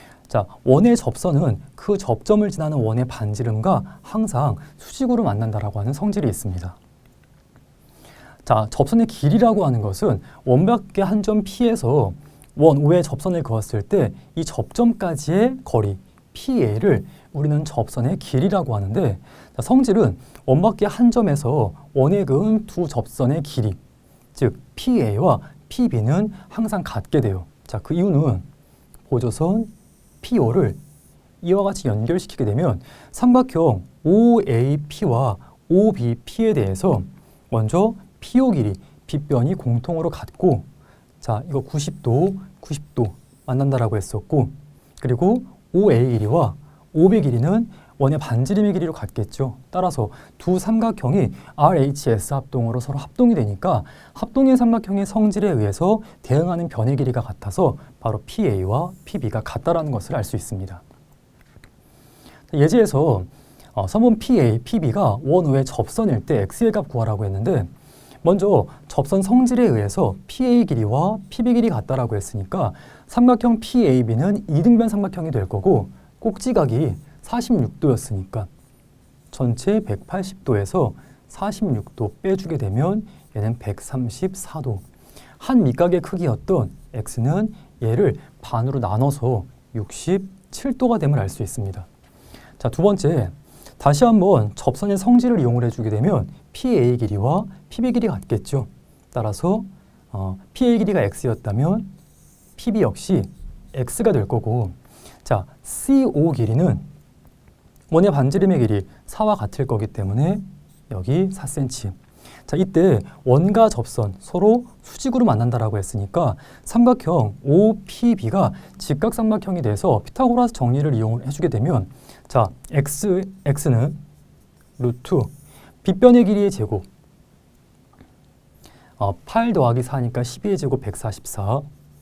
자, 원의 접선은 그 접점을 지나는 원의 반지름과 항상 수직으로 만난다라고 하는 성질이 있습니다. 자, 접선의 길이라고 하는 것은 원 밖의 한 점 P에서 원 O의 접선을 그었을 때 이 접점까지의 거리 PA를 우리는 접선의 길이라고 하는데 자, 성질은 원 밖의 한 점에서 원에 그은 두 접선의 길이 즉 PA와 PB는 항상 같게 돼요. 자, 그 이유는 보조선 PO를 이와 같이 연결시키게 되면 삼각형 OAP와 OBP에 대해서 먼저 PO 길이 빗변이 공통으로 같고 자 이거 90도 90도 만난다라고 했었고 그리고 OA 길이와 OB 길이는 원의 반지름의 길이로 같겠죠. 따라서 두 삼각형이 RHS 합동으로 서로 합동이 되니까 합동의 삼각형의 성질에 의해서 대응하는 변의 길이가 같아서 바로 PA와 PB가 같다라는 것을 알 수 있습니다. 예제에서 어, 선분 PA, PB가 원우의 접선일 때 x의 값 구하라고 했는데 먼저 접선 성질에 의해서 PA 길이와 PB 길이 같다라고 했으니까 삼각형 PAB는 이등변 삼각형이 될 거고 꼭지각이 46도였으니까 전체 180도에서 46도 빼주게 되면 얘는 134도. 한 밑각의 크기였던 x는 얘를 반으로 나눠서 67도가 됨을 알 수 있습니다. 자, 두 번째. 다시 한번 접선의 성질을 이용을 해주게 되면 PA 길이와 PB 길이 같겠죠. 따라서 어, PA 길이가 x였다면 PB 역시 x가 될 거고 자, CO 길이는 원의 반지름의 길이 4와 같을 거기 때문에 여기 4cm. 자, 이때 원과 접선 서로 수직으로 만난다라고 했으니까 삼각형 OPB가 직각삼각형이 돼서 피타고라스 정리를 이용을 해주게 되면 자, x x는 루트 빗변의 길이의 제곱 어, 8 더하기 4니까 12의 제곱 144